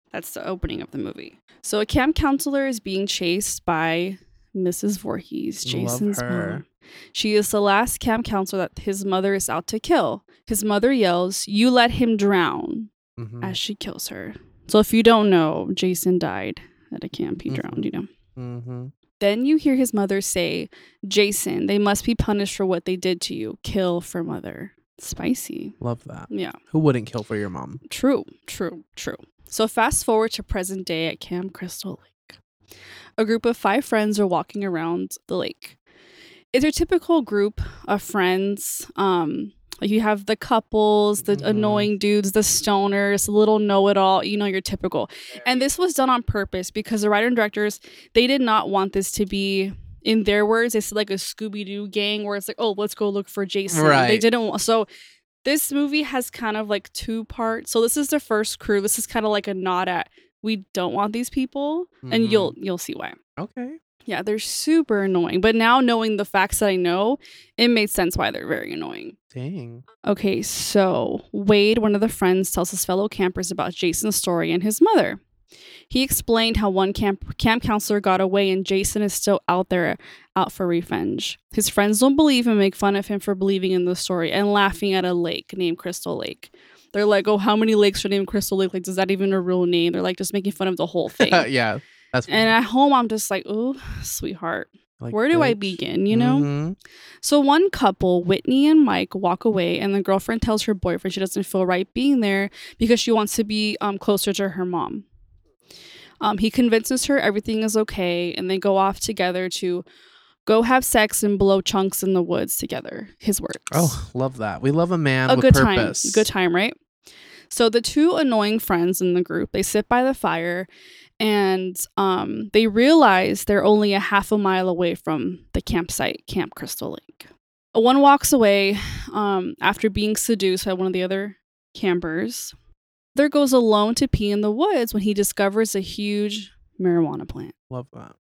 That's the opening of the movie. So a camp counselor is being chased by Mrs. Voorhees, Love Jason's her. mom. She is the last camp counselor that his mother is out to kill. His mother yells, "You let him drown!" Mhm. as she kills her. So if you don't know, Jason died at a camp. He Mhm. drowned, you know. Mhm. Then you hear his mother say, Jason, they must be punished for what they did to you. Kill for mother. Spicy. Love that. Yeah. Who wouldn't kill for your mom? True, true, true. So fast forward to present day at Camp Crystal Lake. A group of five friends are walking around the lake. It's your typical group of friends. Um, like you have the couples, the Mhm. annoying dudes, the stoners, the little know-it-all. You know your typical. And this was done on purpose because the writer and directors they did not want this to be. In their words, they said like a Scooby Doo gang where it's like, oh, let's go look for Jason. They Right. didn't want so this movie has kind of like two parts. So this is the first crew. This is kind of like a nod at we don't want these people, and Mhm. you'll you'll see why. Okay. Yeah, they're super annoying. But now knowing the facts that I know, it made sense why they're very annoying. Dang. Okay, so Wade, one of the friends, tells his fellow campers about Jason's story and his mother. He explained how one camp camp counselor got away and Jason is still out there out for revenge. His friends don't believe and make fun of him for believing in the story and laughing at a lake named Crystal Lake. They're like, oh, how many lakes are named Crystal Lake? Like, does that even a real name? They're like just making fun of the whole thing. Uh, yeah, that's And at home, I'm just like, oh, sweetheart, like, where do I bitch. begin? You know? Mhm. So one couple, Whitney and Mike, walk away, and the girlfriend tells her boyfriend she doesn't feel right being there because she wants to be um, closer to her mom. Um, he convinces her everything is okay, and they go off together to go have sex and blow chunks in the woods together. His words. Oh, love that. We love a man a with good purpose. time. Good time, right? So the two annoying friends in the group, they sit by the fire and um, they realize they're only a half a mile away from the campsite, Camp Crystal Lake. One walks away um, after being seduced by one of the other campers. There goes alone to pee in the woods when he discovers a huge marijuana plant. Love that.